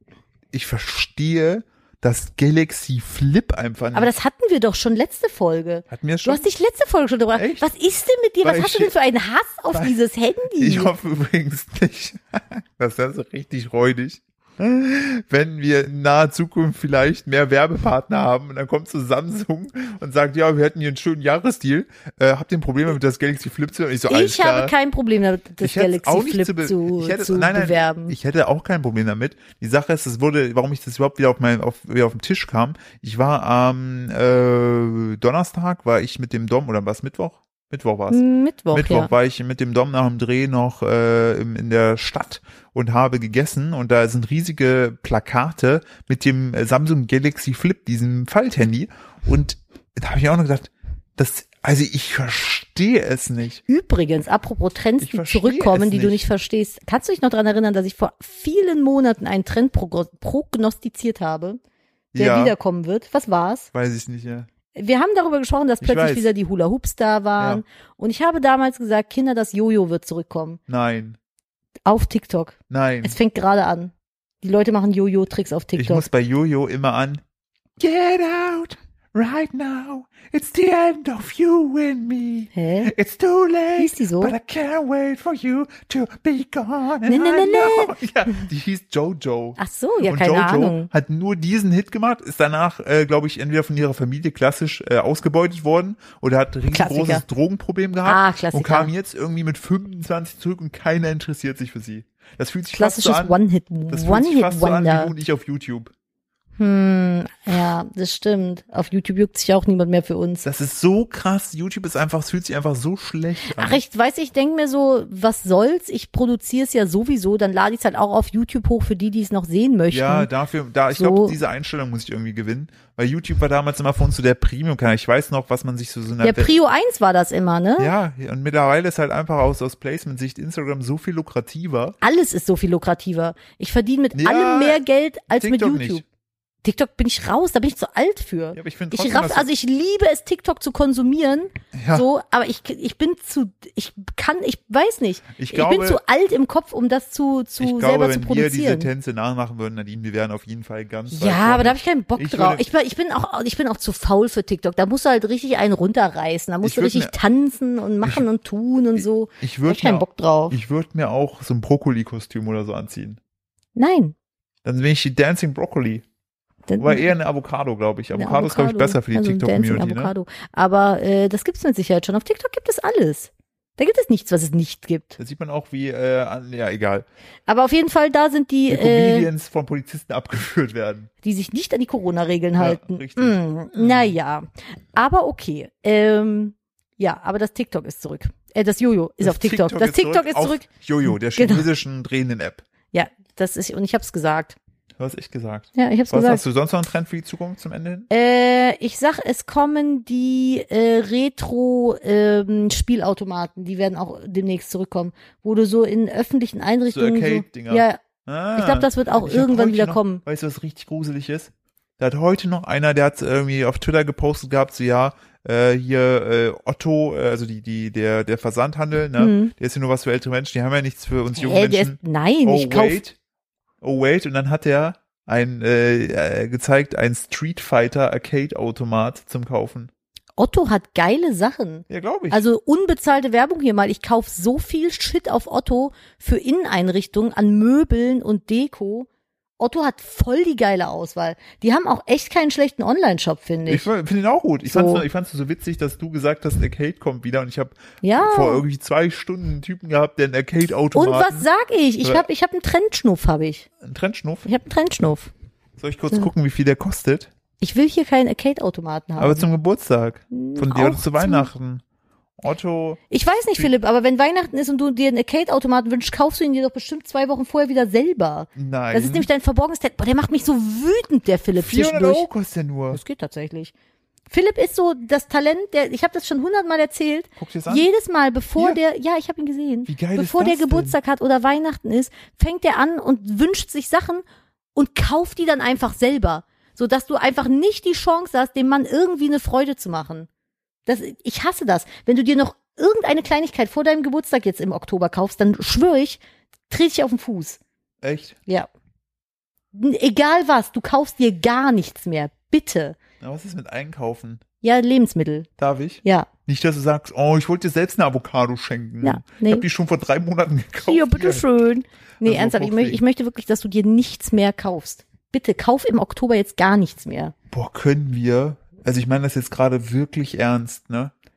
ich verstehe das Galaxy Flip einfach nicht. Aber das hatten wir doch schon letzte Folge. Hatten wir Du schon? hast dich letzte Folge schon darüber. Echt? Was ist denn mit dir? Weil Was hast du ich- denn für einen Hass auf weil- dieses Handy? Ich hoffe übrigens nicht, dass das so richtig räudig, wenn wir in naher Zukunft vielleicht mehr Werbepartner haben und dann kommt so Samsung und sagt, ja, wir hätten hier einen schönen Jahresdeal, äh, habt ihr ein Problem damit, das Galaxy Flip zu und ich so, alles Ich habe klar. kein Problem damit, das Ich hätte es auch Galaxy nicht Flip zu, be zu, ich hätte, zu nein, nein, bewerben. Ich hätte auch kein Problem damit. Die Sache ist, es wurde, warum ich das überhaupt wieder auf mein, auf, wieder auf den Tisch kam. Ich war am äh, Donnerstag, war ich mit dem Dom, oder was, Mittwoch? Mittwoch war es. Mittwoch, Mittwoch ja. war ich mit dem Dom nach dem Dreh noch äh, im, in der Stadt und habe gegessen und da sind riesige Plakate mit dem äh, Samsung Galaxy Flip, diesem Falthandy. Und da habe ich auch noch gedacht, das, also ich verstehe es nicht. Übrigens, apropos Trends, Ich die verstehe zurückkommen, es die du nicht. nicht verstehst. Kannst du dich noch daran erinnern, dass ich vor vielen Monaten einen Trend progno- prognostiziert habe, der ja, wiederkommen wird? Was war's? weiß ich nicht, ja. Wir haben darüber gesprochen, dass Ich plötzlich weiß. wieder die Hula Hoops da waren. Und ich habe damals gesagt, Kinder, das Jojo wird zurückkommen. Nein, Auf TikTok. nein. Es fängt gerade an. Die Leute machen Jojo-Tricks auf Ich TikTok. muss bei Jojo immer an Get out right now. It's the end of you and me. Hä? It's too late. Hieß die so? But I can't wait for you to be gone. and Ne, ne, I ne, ne. know. Ja, die hieß Jojo. Ach so, ja, und keine Jojo Ahnung. hat nur diesen Hit gemacht, ist danach, äh, glaube ich, entweder von ihrer Familie klassisch äh, ausgebeutet worden oder hat ein riesengroßes Klassiker. Drogenproblem Ah, gehabt Klassiker. und kam jetzt irgendwie mit 25 zurück und keiner interessiert sich für sie. Das fühlt sich Klassisches fast so an, One-Hit, das fühlt sich fast so an wie One-Hit-Wonder. du und ich auf YouTube. Hm, ja, das stimmt. Auf YouTube juckt sich auch niemand mehr für uns. Das ist so krass, YouTube ist einfach, es fühlt sich einfach so schlecht an. Ach, ich weiß, ich denke mir so, was soll's? Ich produziere es ja sowieso, dann lade ich es halt auch auf YouTube hoch für die, die es noch sehen möchten. Ja, dafür, da, ich So. glaube, diese Einstellung muss ich irgendwie gewinnen, weil YouTube war damals immer von zu der Premium-Kanal. Ich weiß noch, was man sich so, so einer ja, Prio 1 war das immer, ne? Ja, und mittlerweile ist halt einfach aus, aus Placement-Sicht Instagram so viel lukrativer. Alles ist so viel lukrativer. Ich verdiene mit Ja, allem mehr Geld als TikTok mit YouTube. nicht. TikTok bin ich raus, da bin ich zu alt für. Ja, aber ich finde ich trotzdem, raff, dass- also ich liebe es, TikTok zu konsumieren, Ja. so, aber ich, ich bin zu, ich kann, ich weiß nicht, Ich bin glaube- zu alt im Kopf, um das zu, zu ich selber zu glaube, wenn wir diese produzieren. Tänze nachmachen würden, Nadine, wir wären auf jeden Fall ganz weit Ja, aber vorne. da habe ich keinen Bock Ich drauf. würde- ich, bin- ich bin auch, ich bin auch zu faul für TikTok. Da musst du halt richtig einen runterreißen. Da musst Ich du würd richtig mir- tanzen und machen und tun und so. Da ich hab würde ich keinen Bock drauf. Ich würde mir auch so ein Brokkoli-Kostüm oder so anziehen. Nein. Dann bin ich die Dancing Broccoli. Dann- Wobei eher eine Avocado, glaube ich. eine Avocado ist, glaube ich, Avocado. besser für die also ein TikTok-Community. Dancing Ne? Avocado. Aber äh, das gibt's mit Sicherheit schon. Auf TikTok gibt es alles. Da gibt es nichts, was es nicht gibt. Da sieht man auch, wie, äh, an- ja, egal. Aber auf jeden Fall, da sind die, Die äh, Comedians von Polizisten abgeführt werden. die sich nicht an die Corona-Regeln Ja, halten. richtig. Mhm. Mm, naja. Aber okay. Ähm, ja, aber das TikTok ist zurück. Äh, das Jojo ist auf TikTok. das TikTok ist auf zurück. Jojo, der Genau. chinesischen drehenden App. Ja, das ist, und ich hab's gesagt. Du hast echt gesagt. Ja, ich hab's Was gesagt. hast du sonst noch einen Trend für die Zukunft zum Ende hin? Äh, ich sag, es kommen die äh, Retro-Spielautomaten, die werden auch demnächst zurückkommen, wo du so in öffentlichen Einrichtungen. Arcade-Dinger. So, ja, Ah, ich glaube, das wird auch ich hab irgendwann heute wieder noch, kommen. Weißt du, was richtig gruselig ist? Da hat heute noch einer, der hat irgendwie auf Twitter gepostet gehabt, so ja, äh, hier äh, Otto, äh, also die, die, der, der Versandhandel, ne? Mhm. Der ist ja nur was für ältere Menschen, die haben ja nichts für uns jungen Hä, der Menschen. ist, nein, oh ich kauf. wait, oh wait, und dann hat er ein äh, äh, gezeigt, ein Street Fighter Arcade Automat zum Kaufen. Otto hat geile Sachen. Ja, glaube ich. Also unbezahlte Werbung hier mal. Ich kauf so viel Shit auf Otto für Inneneinrichtungen an Möbeln und Deko. Otto hat voll die geile Auswahl. Die haben auch echt keinen schlechten Online-Shop, finde ich ich. finde ihn auch gut. Ich So. fand's nur- ich fand's nur so witzig, dass du gesagt hast, Arcade kommt wieder und ich habe Ja. vor irgendwie zwei Stunden einen Typen gehabt, der einen Und Arcade-Automaten. was sag ich? Ich Aber- hab, ich hab einen Trendschnuff, habe ich. Ein Trendschnuff. Ich hab einen Trendschnuff. Soll ich kurz gucken, wie viel der kostet? Ich will hier keinen Arcade-Automaten haben. Aber zum Geburtstag. Von dir auch oder zu zum- Weihnachten. Otto. ich weiß nicht, Philipp, aber wenn Weihnachten ist und du dir einen Arcade-Automaten wünschst, kaufst du ihn dir doch bestimmt zwei Wochen vorher wieder selber. Nein. Das ist nämlich dein verborgenes Talent. Boah, der macht mich so wütend, der Philipp 400 zwischendurch. Euro kostet der nur. Das geht tatsächlich. Philipp ist so das Talent, der, ich habe das schon hundertmal erzählt. Guck dir das an. Jedes Mal, bevor Hier. der, ja, ich habe ihn gesehen, Wie geil ist bevor der das denn? Geburtstag hat oder Weihnachten ist, fängt er an und wünscht sich Sachen und kauft die dann einfach selber, so dass du einfach nicht die Chance hast, dem Mann irgendwie eine Freude zu machen. Das, ich hasse das. Wenn du dir noch irgendeine Kleinigkeit vor deinem Geburtstag jetzt im Oktober kaufst, dann schwöre ich, trete ich auf den Fuß. Echt? Ja. Egal was, du kaufst dir gar nichts mehr. Bitte. Na, was ist mit Einkaufen? Ja, Lebensmittel. Darf ich? Ja. Nicht, dass du sagst, oh, ich wollte dir selbst eine Avocado schenken. Ja, Ich nee. habe die schon vor drei Monaten gekauft. Hier, bitteschön. Nee, Also ernsthaft, ich, mö hochfähig. ich möchte wirklich, dass du dir nichts mehr kaufst. Bitte, kauf im Oktober jetzt gar nichts mehr. Boah, können wir? Also ich meine das jetzt gerade wirklich ernst, ne?